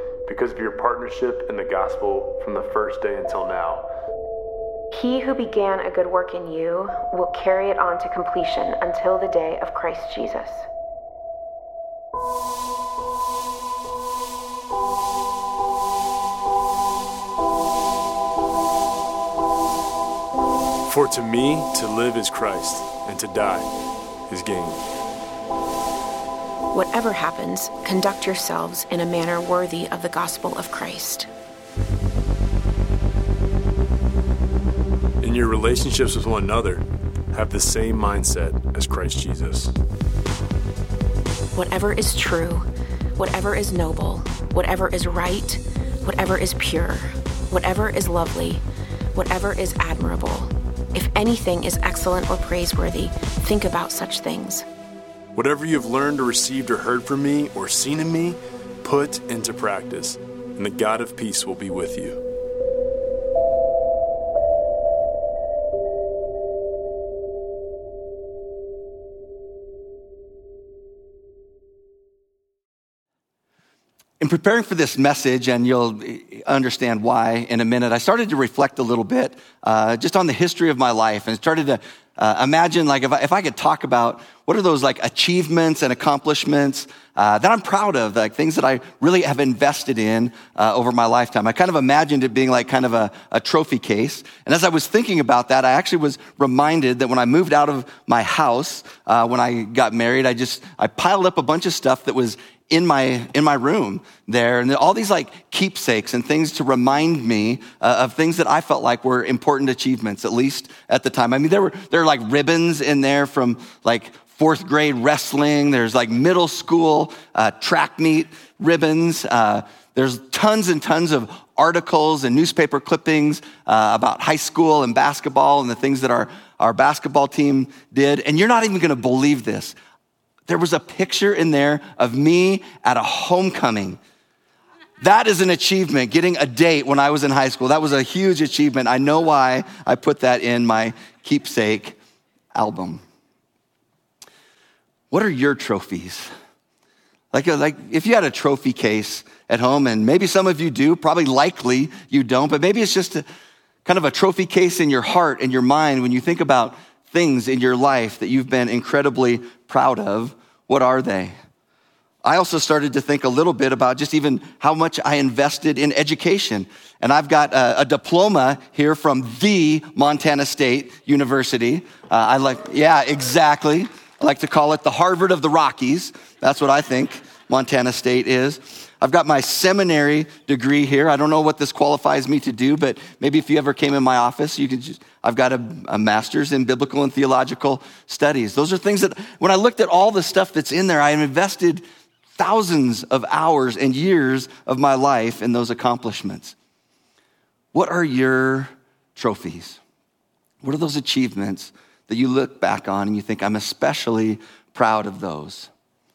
because of your partnership in the gospel from the first day until now. He who began a good work in you will carry it on to completion until the day of Christ Jesus. For to me, to live is Christ, and to die is gain. Whatever happens, conduct yourselves in a manner worthy of the gospel of Christ. In your relationships with one another, have the same mindset as Christ Jesus. Whatever is true, whatever is noble, whatever is right, whatever is pure, whatever is lovely, whatever is admirable if anything is excellent or praiseworthy, think about such things. Whatever you have learned or received or heard from me or seen in me, put into practice, and the God of peace will be with you. In preparing for this message, and you'll understand why in a minute, I started to reflect a little bit uh, just on the history of my life and started to uh, imagine like if I, if I could talk about what are those like achievements and accomplishments uh, that I'm proud of, like things that I really have invested in uh, over my lifetime. I kind of imagined it being like kind of a, a trophy case. And as I was thinking about that, I actually was reminded that when I moved out of my house, uh, when I got married, I just, I piled up a bunch of stuff that was in my in my room there and all these like keepsakes and things to remind me uh, of things that i felt like were important achievements at least at the time. I mean there were there were like ribbons in there from like fourth grade wrestling. There's like middle school uh, track meet ribbons. Uh, there's tons and tons of articles and newspaper clippings uh, about high school and basketball and the things that our, our basketball team did. And you're not even going to believe this there was a picture in there of me at a homecoming. That is an achievement, getting a date when I was in high school. That was a huge achievement. I know why I put that in my keepsake album. What are your trophies? Like, uh, like if you had a trophy case at home, and maybe some of you do, probably likely you don't, but maybe it's just a, kind of a trophy case in your heart and your mind when you think about things in your life that you've been incredibly proud of, what are they? I also started to think a little bit about just even how much I invested in education. And I've got a, a diploma here from the Montana State University. Uh, I like, yeah, exactly. I like to call it the Harvard of the Rockies. That's what I think Montana State is. I've got my seminary degree here. I don't know what this qualifies me to do, but maybe if you ever came in my office, you could just, I've got a, a, master's in biblical and theological studies. Those are things that, when I looked at all the stuff that's in there, I invested thousands of hours and years of my life in those accomplishments. What are your trophies? What are those achievements that you look back on and you think, I'm especially proud of those?